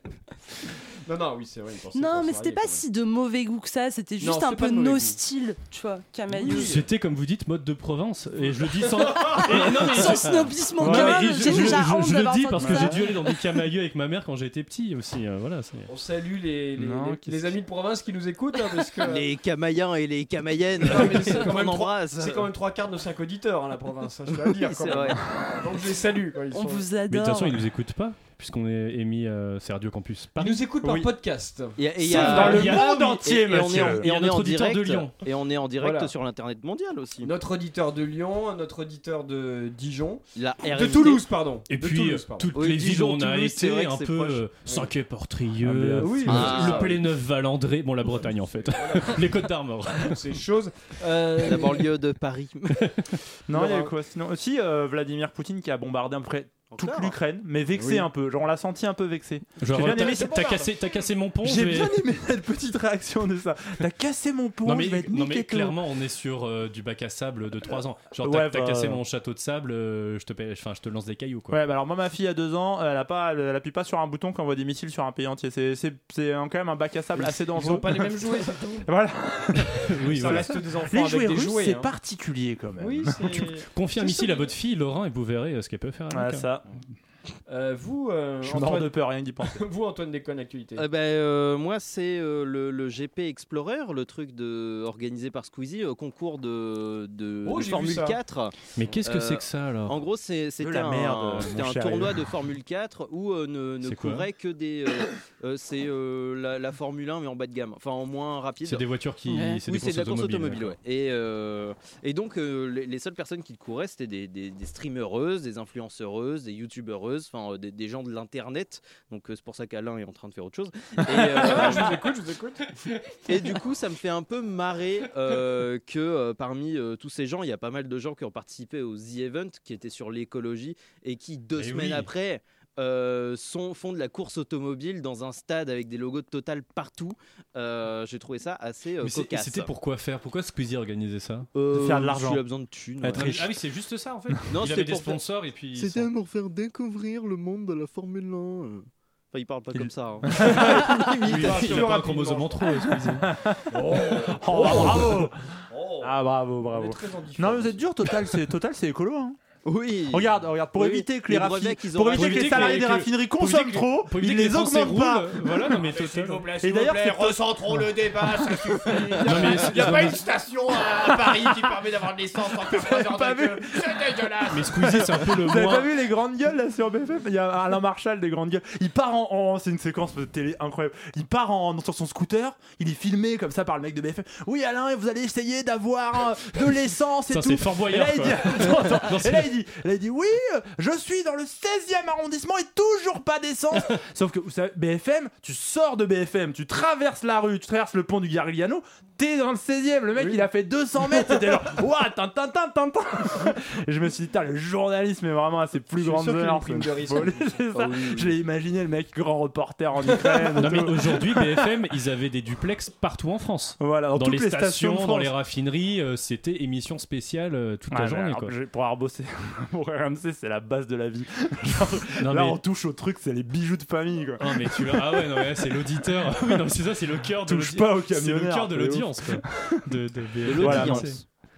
Non non, oui, c'est vrai, une pensée Non, pour mais se c'était marier, pas quand même. si de mauvais goût que ça. C'était Non, juste c'est un pas peu de mauvais goût. nostile, tu vois, Camailleux. C'était comme vous dites mode de Provence et je le dis sans et non, mais Sans je- snobisme Ouais, aucun, mais je- j'ai je- déjà je- honte je le d'avoir dis entendu parce que ça. j'ai dû aller dans des camailleux avec ma mère quand j'étais petit aussi euh, voilà c'est- On salue les, les, Non, les- qu'est-ce les amis de province qui nous écoutent hein, parce que Les Camaillens et les Camayennes. Non, mais c'est quand On même trois- embrasse. c'est quand même trois quarts de cinq auditeurs hein, la province, hein, je dois le dire quand C'est même. vrai. Donc je les salue quand ils On sont- vous mais de toute adore. façon ils nous écoutent pas puisqu'on est émis euh, c'est Radio Campus Ils Paris nous écoutent par Oui. podcast. Et- et il y Dans a- le il y a- monde ah oui, et- entier, et on est en- monsieur. Il y et a on est notre en auditeur direct de Lyon. et on est en Voilà. direct sur l'internet mondial aussi. Notre auditeur de Lyon, notre auditeur de Dijon, La de RFD. Toulouse pardon. et De puis Toulouse, euh, pardon. toutes Oui, les villes où Dijon, on a Toulouse, c'est vrai été que un c'est peu proche. euh, Ah, Saint-Quay-Portrieux mais, euh, oui, Ah. le Pléneuf Valandré bon la Bretagne en fait les Côtes d'Armor toutes ces choses. euh, La banlieue de Paris. Non, il y a eu Laurent. quoi sinon Aussi, euh, Vladimir Poutine qui a bombardé à peu près toute Encore l'Ukraine, mais vexé Oui. un peu. Genre, on l'a senti un peu vexé. Genre, J'ai bien t'as- aimé t'as cette t'as cassé t'as cassé mon pont J'ai je vais- bien aimé cette petite réaction de ça. T'as cassé mon pont, non mais, je vais être non, niqué mais tout. clairement on est sur euh, du bac à sable de 3 ans genre t'as Ouais, t'as bah, cassé euh, mon château de sable euh, je te paie- enfin, je te lance des cailloux quoi Ouais, bah alors moi, ma fille a deux ans, elle, a pas, elle, elle appuie pas sur un bouton qui envoie des missiles sur un pays entier. C'est- C'est c'est, euh, quand même un bac à sable assez Ils ont dangereux. pas les mêmes jouets, c'est tout. Voilà. oui, ça voilà. reste des enfants Les avec jouets des russes, jouets. c'est hein. particulier quand même. Oui, c'est. Confiez un C'est missile ça. à votre fille, Laurent, et vous verrez euh, ce qu'elle peut faire. Ah, Avec hein. ça, Euh, vous, euh, je suis mort de Ah, Antoine, peur, rien que d'y penser. vous, Antoine Déconne, actualité. Eh ben, euh, moi, c'est euh, le, le GP Explorer, le truc de, organisé par Squeezie, euh, concours de, de, Oh, de j'ai vu Formule ça. 4. Mais qu'est-ce que Euh, c'est que ça alors En gros, c'est- c'était la un, merde, mon c'était un cher tournoi de Formule 4 où euh, ne, ne C'est quoi couraient que des. euh, euh, c'est euh, la, la Formule 1, mais en bas de gamme. Enfin, en moins rapide. C'est des voitures qui. Ouais. Oui, c'est de la course automobile, ouais. ouais. et, euh, et donc, euh, les, les seules personnes qui le couraient, c'était des, des, des streamereuses, des influenceuses, des youtubeuses, enfin, euh, des, des gens de l'internet. Donc, euh, c'est pour ça qu'Alain est en train de faire autre chose. Et, euh, je vous écoute, je vous écoute. et du coup, ça me fait un peu marrer euh, que euh, parmi euh, tous ces gens, il y a pas mal de gens qui ont participé au The Event, qui étaient sur l'écologie et qui, deux Eh semaines oui. après, euh, sont, font de la course automobile dans un stade avec des logos de Total partout. Euh, J'ai trouvé ça assez euh, Mais c'est- cocasse. c'était pour quoi faire Pourquoi Squeezie a organisé ça Euh, faire de l'argent. Il a besoin de thunes. Être ouais. riche. Ah oui, c'est juste ça en fait. Non, Il avait c'était des hein. pour faire- sponsors et puis. C'était pour faire découvrir le monde de la Formule 1. Enfin, il parle pas Il- comme ça. hein. Il a pas un chromosome en trop, Squeezie. Oh, bravo Ah, bravo, bravo. Non, mais vous êtes dur, Total, c'est Total, c'est écolo. hein. Oui. Regarde, regarde, pour Oui, éviter que les les, brevets raffi- qu'ils ont pour rachetés. éviter que les salariés des Pour éviter raffineries Pour éviter consomment que- trop, pour éviter ils que les Français augmentent pas. roulent. Voilà, non mais Total. Et d'ailleurs, c'est recentrons le débat, ça suffit. Non, mais c'est- Il n'y a pas une station à à Paris qui permet d'avoir de l'essence en permanence. pas vu. C'est dégueulasse. Mais Squeezie, c'est un peu le Vous avez pas moins. vu les grandes gueules là sur BFM Il y a Alain Marshall des grandes gueules. Il part en, en- c'est une séquence de télé incroyable. Il part en sur son scooter, il est filmé comme ça par le mec de BFM. Oui Alain, vous allez essayer d'avoir euh, de l'essence et Ça, tout. c'est Fort et Boyard. là, il dit, quoi. Attends, attends. Non, Et c'est- là, il dit, là, il dit, oui, euh, je suis dans le 16e arrondissement et toujours pas d'essence. Sauf que vous savez, BFM, tu sors de BFM, tu traverses la rue, tu traverses le pont du Garigliano, t'es dans le 16e. Le mec, il a fait 200 mètres. C'était genre, ouah, tin, tin, tin, tin, tin. Et je me suis dit, putain, le journalisme est vraiment à ses plus Je suis grandes sûr qu'il a heures. une prime de C'est risque. Ah ça. Je l'ai imaginé, le mec, grand reporter en Ukraine. Non tout. mais aujourd'hui BFM ils avaient des duplex partout en France. voilà, dans, Dans toutes les stations, de dans France. les raffineries, euh, c'était émission spéciale euh, toute Ouais, la mais journée alors, quoi. j'ai- Pour avoir bossé pour RMC, c'est la base de la vie. Non, Là, mais- on touche au truc, c'est les bijoux de famille. Quoi. Ah mais tu l'as- ah ouais non mais là, c'est l'auditeur Oui, non mais c'est ça c'est le cœur de Touche l'audi- pas au c'est le camionneur, cœur de c'est ouf. l'audience quoi. de de, BFM. l'audience. Voilà, non.